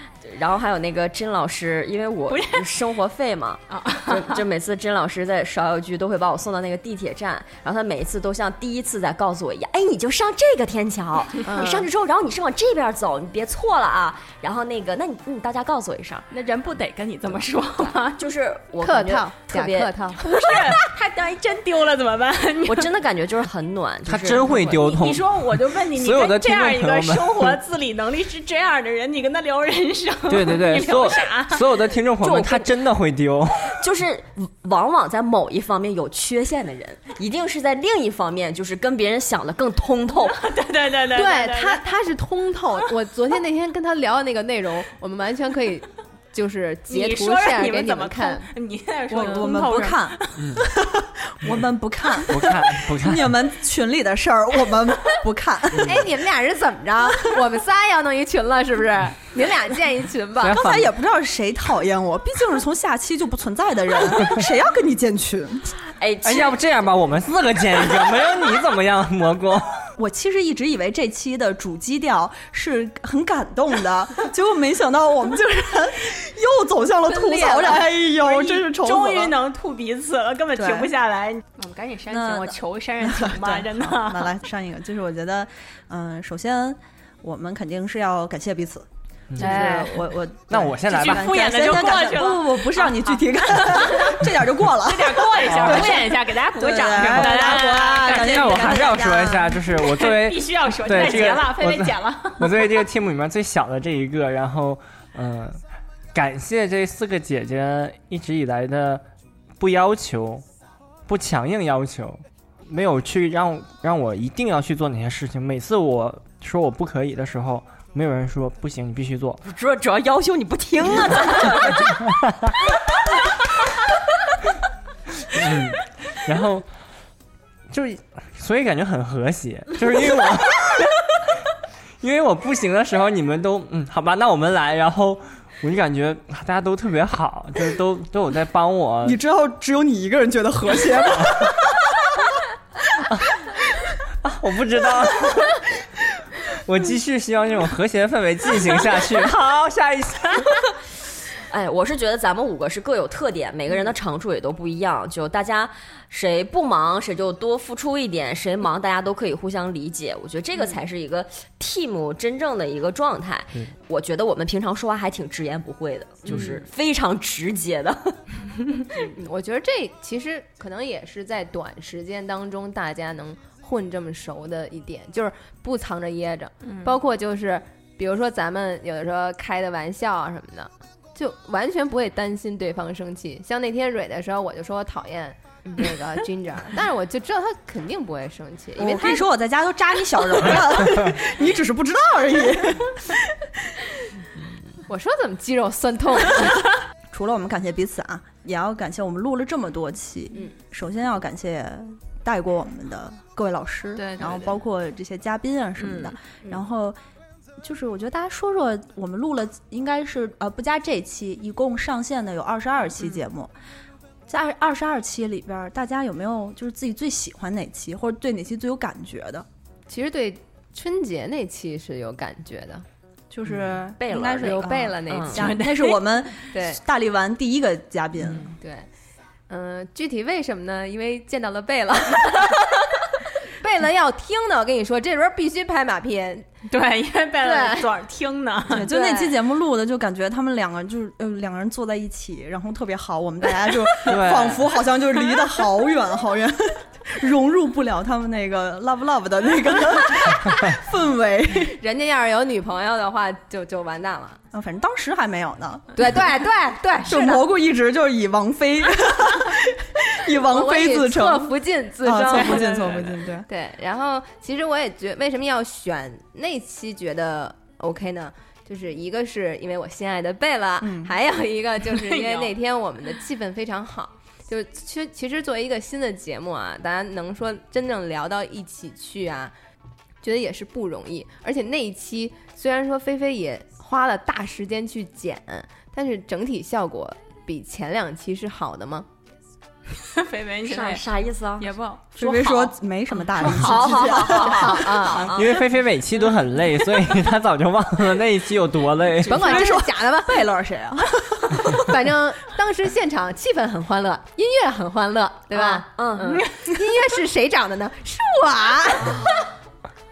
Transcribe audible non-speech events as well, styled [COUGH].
然后还有那个甄老师，因为我生活 [LAUGHS] 费嘛，哦就就每次甄老师在少有剧都会把我送到那个地铁站，然后他每次都像第一次在告诉我一样，哎，你就上这个 [LAUGHS] 天桥，嗯你上去之后，然后你是往这边走，你别错了啊。然后那个，那你你到家告诉我一声，那人不得跟你这么说吗？就是我客感觉套，特假别客套。 [LAUGHS] 不是，他万一真丢了怎 [LAUGHS] 么办？我真的感觉就是很暖，就他是真会丢桶你。说，我就问你，你所有的跟这样一听众朋个友们生活自理能力是这样的人，你跟他聊人生， [LAUGHS] 对对对，你所聊有啥？ [LAUGHS] 所有的听众朋友们，就他真的会丢。就是往往在某一方面有缺陷的人，一定是在另一方面就是跟别人想的更 [LAUGHS] 通透。对对对对对对他，他是通透。我昨天那天跟他聊的那个内容，我们完全可以就是截你图说说 share 你给们你怎么们看。通？你在我说我通们透不什么看，我们不看。不看不看，你们群里的事儿我们不看。哎，你们俩是怎么着？我们仨要弄一群了，是不是？你们俩建一群吧。刚才也不知道是谁讨厌我，毕竟是从下期就不存在的人，谁要跟你建群？哎，哎，其实要不这样吧，我们四个建一个， [LAUGHS] 没有你怎么样，蘑菇？我其实一直以为这期的主基调是很感动的，结果没想到我们竟然又走向了吐槽上。哎呦，真是愁死了终于能吐彼此了，根本停不下来。我们赶紧删那情，我求删删情吧， [LAUGHS] 对真好那的。来上一个，就是我觉得，嗯、首先我们肯定是要感谢彼此。嗯就是哎我我，那我先来吧感敷衍的感就感过感去了不不不，不是让你具体看， [LAUGHS] 这点儿就过了。这点过一 [LAUGHS] 下，敷衍一下， [LAUGHS] 给大家鼓个掌，对是吧大家鼓啊感谢 [LAUGHS] 但我还是要说一下，就是我作为 [LAUGHS] 必须要说，对太这个结了，菲我菲剪了。 [LAUGHS] 我作为这个 team 里面最小的这一个，然后嗯、呃感谢这四个姐姐一直以来的不要求、不强硬要求，没有去让让我一定要去做哪些事情。每次我说我不可以的时候，没有人说不行，你必须做。主要主要要求你不听啊，嗯，然后就是，所以感觉很和谐，就是因为我， [LAUGHS] 因为我不行的时候，你们都嗯，好吧，那我们来，然后我就感觉啊大家都特别好，就是都都有在帮我你知道只有你一个人觉得和谐 [LAUGHS] 吗？啊，我不知道。 [LAUGHS] 我继续希望这种和谐的氛围进行下 [LAUGHS] 去。好，下一期。哎，我是觉得咱们五个是各有特点，每个人的长处也都不一样。就大家谁不忙，谁就多付出一点；谁忙，大家都可以互相理解。我觉得这个才是一个 team 真正的一个状态。我觉得我们平常说话还挺直言不讳的，就是非常直接 [LAUGHS] 的。嗯我觉得这其实可能也是在短时间当中大家能混这么熟的一点，就是不藏着掖着，嗯包括就是比如说咱们有的时候开的玩笑啊什么的，就完全不会担心对方生气。像那天蕊的时候，我就说我讨厌嗯那个 Ginger，但是我就知道他肯定不会生气，因为哦我他跟你说，我在家都扎你小人儿了， [LAUGHS] 你只是不知道而已。 [LAUGHS] 我说怎么肌肉酸痛？ [LAUGHS] 除了我们感谢彼此啊，也要感谢我们录了这么多期。嗯，首先要感谢带过我们的各位老师，对对然后包括这些嘉宾啊什么的，嗯然后。就是我觉得大家说说，我们录了应该是呃不加这期，一共上线的有二十二期节嗯目，在二二十二期里边儿，大家有没有就是自己最喜欢哪期，或者对哪期最有感觉的？其实对春节那期是有感觉的，就是贝勒应该是有嗯贝勒那期，嗯那是我们 [LAUGHS] 对大力丸第一个嘉宾，对，嗯、具体为什么呢？因为见到了 [LAUGHS] [LAUGHS] 贝勒，贝勒要听的，我跟你说，这轮必须拍马屁。 [LAUGHS] [LAUGHS] 对，因为贝勒对左耳听呢， [LAUGHS] 对，就那 [LAUGHS] 期节目录的，就感觉他们两个就是呃两个人坐在一起，然后特别好，我们大家就对仿佛好像就是离得好远好远， [LAUGHS] 融入不了他们那个 love love 的那个氛围。人家要是有女朋友的话，就就完蛋了。啊，反正当时还没有呢。 [LAUGHS] 对对 [LAUGHS] 对对，就是的蘑菇一直就是以王菲， [LAUGHS] 以王菲自称，我以侧福晋自称，啊侧福晋对侧福晋对对。然后其实我也觉，为什么要选那期觉得 OK 呢？就是一个是因为我心爱的贝勒，还有一个就是因没为有那天我们的气氛非常好。就是其实其实作为一个新的节目啊，大家能说真正聊到一起去啊，觉得也是不容易。而且那一期虽然说菲菲也花了大时间去剪，但是整体效果比前两期是好的吗？菲菲你现啥在啥意思啊？也不好菲菲说没什么大的，好好好 [LAUGHS] 好好啊！因为菲菲每期都很累，所以她早就忘了那一期有多累。 [LAUGHS] 甭管这是假的吧，哎贝勒谁啊？ [LAUGHS] 反正当时现场气氛很欢乐，音乐很欢乐，对啊吧？嗯嗯，音乐是谁找的呢？ [LAUGHS] 是我啊。在